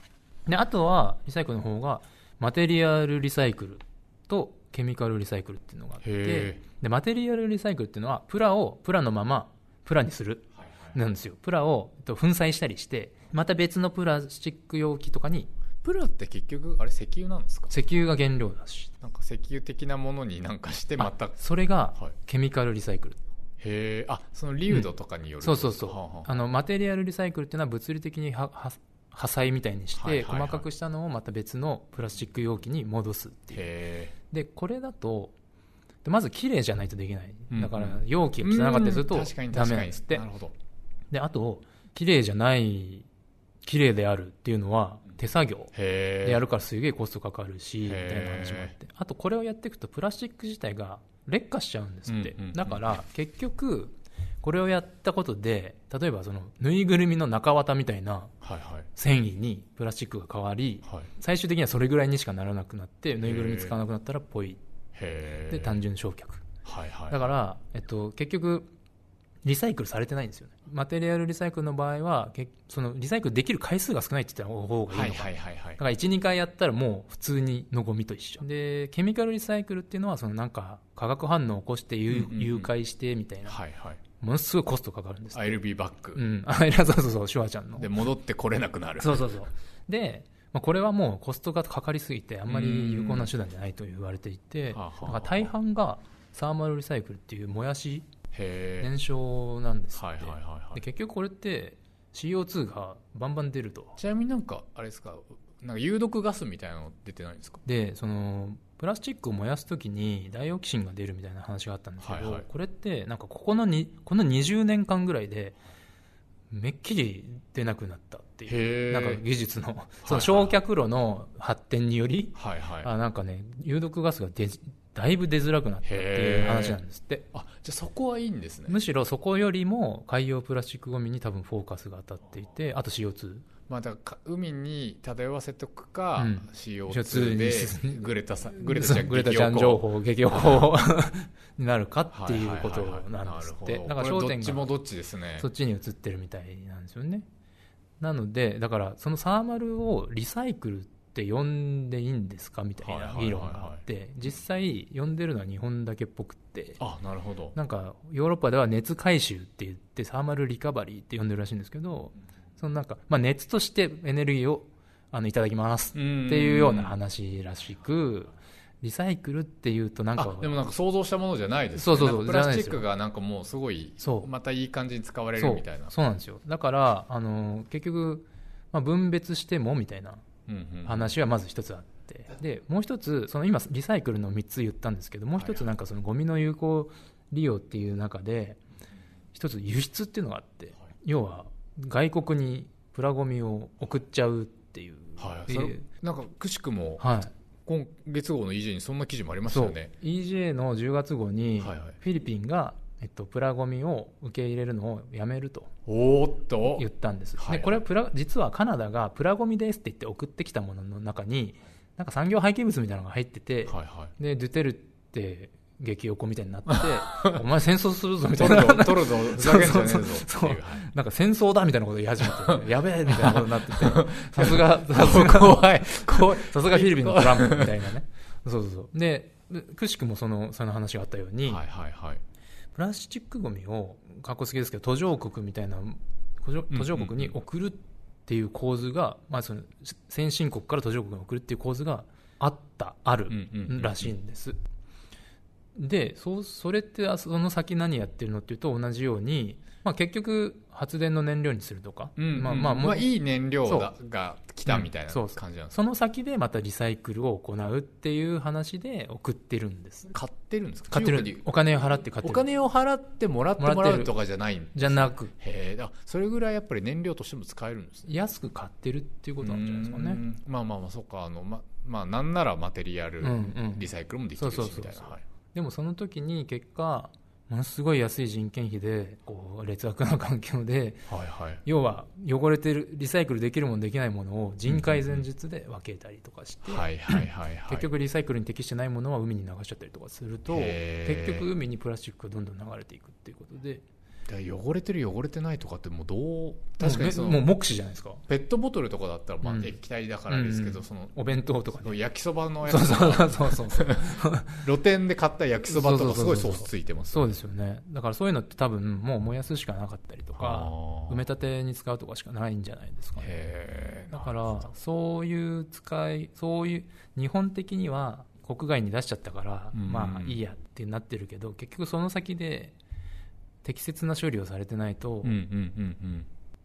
で、あとは、リサイクルの方が、マテリアルリサイクルとケミカルリサイクルっていうのがあってへ、で、マテリアルリサイクルっていうのは、プラをプラのまま、プラにする。なんですよ。プラを、えっと、粉砕したりして、また別のプラスチック容器とかに、プラって結局あれ石油なんですか石油が原料だし、なんか石油的なものになんかしてまたへそれがはい、ケミカルリサイクル。えあその流度とかによる、そうそうそう、はあはああのマテリアルリサイクルっていうのは物理的にはは破砕みたいにして、はいはいはい細かくしたのをまた別のプラスチック容器に戻すっていうへでこれだとでまず綺麗じゃないとできない、うんだから容器えが汚かったりするとうん確かにダ確メかなんにですってなるほどであと綺麗じゃない綺麗であるっていうのは手作業へえでやるからすげえコストかかるしみへたーいな話もあってあとこれをやっていくとプラスチック自体が劣化しちゃうんですって、うんうんうんだから結局これをやったことで例えばそのぬいぐるみの中綿みたいなはいはい繊維にプラスチックが変わりはい最終的にはそれぐらいにしかならなくなってぬいぐるみ使わなくなったらポイへえで単純焼却はいはいだから、えっと、結局リサイクルされてないんですよねマテリアルリサイクルの場合はけそのリサイクルできる回数が少ないって言った方がいいのかははないいはいはいだから12回やったらもう普通にのゴミと一緒でケミカルリサイクルっていうのはそのなんか化学反応を起こして誘,、うんうんうん誘拐してみたいなはいはいものすごいコストかかるんですって I'll be back、うん あいやそうそうそうシュワちゃんので戻ってこれなくなるそうそうそうで、まあ、これはもうコストがかかりすぎてあんまり有効な手段じゃないと言われていてうんはあはあだから大半がサーマルリサイクルっていう燃やしへえ燃焼なんですって、はいはいはいはでい結局これって CO2 がバンバン出るとちなみになんかあれですかなんか有毒ガスみたいなの出てないんですかでそのプラスチックを燃やすときにダイオキシンが出るみたいな話があったんですけど、はいはいこれってなんかここのにこの20年間ぐらいでめっきり出なくなったっていうへえなんか技術のいその焼却炉の発展により、はいはいあなんかね有毒ガスが出だいぶ出づらくなったっていう話なんですってあじゃあそこはいいんですねむしろそこよりも海洋プラスチックごみに多分フォーカスが当たっていてあと CO2 まあ、だからか海に漂わせとくか、うん CO2 で CO2 にグレタさんグレタちゃそうんグレタちゃん激情横報激おこになるかっはいていうはいはいはいことなんですってだなかるらほどこれど焦点っちもがどっちですねそっちに移ってるみたいなんですよねなのでだからそのサーマルをリサイクルって呼んでいいんですかみたいはいはなはいはいい議論があって実際呼んでるのは日本だけっぽくってあなるほどなんかヨーロッパでは熱回収って言ってサーマルリカバリーって呼んでるらしいんですけどそのなんか、まあ、熱としてエネルギーをあのいただきますってっていうような話らしくリサイクルっていうとなんかあでもなんか想像したものじゃないですねそうそうそうなんかプラスチッじゃないですよクがなんかもうすごいそうまたいい感じに使われそるうみたいなそうなんですよだからあの結局、まあ、分別してもみたいなうんうん話はまず一つあって、でもう一つその今リサイクルの3つ言ったんですけどもう一はいつはいなんかそのゴミの有効利用っていう中で一つ輸出っていうのがあって、要は外国にプラゴミを送っちゃうっていう、はいでそれなんかくしくもはい、今月号の EJ にそんな記事もありましたそようね EJ の10月号にはいはいフィリピンが、えっと、プラゴミを受け入れるのをやめるとおーっと言ったんです、はいはいでこれはプラ実はカナダがプラゴミですって言って送ってきたものの中になんか産業廃棄物みたいなのが入ってて、はいはでドゥテルって激横みたい になってお前戦争するぞみいたいトルな ドトルドふざけんじゃねえぞってそうそうそういうはいなんか戦争だみたいなこと言い始めて、やべえみたいなことにな ってて、さすが、さすが、怖い怖いさすがフィリピンのトランプみたい なね。そうそうそう。で、でくしくもその、その話があったように、はいはいはいプラスチックごみを、かっこつけですけど、途上国みたいな、途上途上国に送るっていう構図が、まあその、先進国から途上国に送るっていう構図があった、あるうんうんうんうんらしいんです。でそそれってあその先何やってるのっていうと同じように、まあ、結局発電の燃料にするとか、うんままああままああ、もういい燃料がが来たみたいなそ感うじなんです、その先でまたリサイクルを行うっていう話で送ってるんです買ってるんですか買って中国るでお金を払って買っておる金を払ってもらってももららってるうとかじゃないんじゃなくへえあそれぐらいやっぱり燃料としても使えるんですね安く買ってるっていうことなんじゃないですかねうんまあまあまあそうかあのままあなんならマテリアルうんうんリサイクルもできるしそうそうそうみたいなはいでもその時に結果ものすごい安い人件費でこう劣悪な環境で はいはい要は汚れてるリサイクルできるものできないものを人海戦術で分けたりとかして、はいはいはいはい結局リサイクルに適してないものは海に流しちゃったりとかするとへ結ー局海にプラスチックがどんどん流れていくっていうことでだから汚れてる汚れてないとかってもうどう確かにそもう,、のもう目視じゃないですかペットボトルとかだったらまうあん液体だからですけうどんそのお弁当とかそのね焼きそばのやつそうそうそうそうそう露店で買った焼きそばとかすごいそソうそうそうそうースついてますそうですよねだからそういうのって多分もう燃やすしかなかったりとかあー埋め立てに使うとかしかないんじゃないですかねへえだからそういう使いそういう日本的には国外に出しちゃったから、うんまあいいやってなってるけど結局その先で適切な処理をされてないと、うんうんうんうん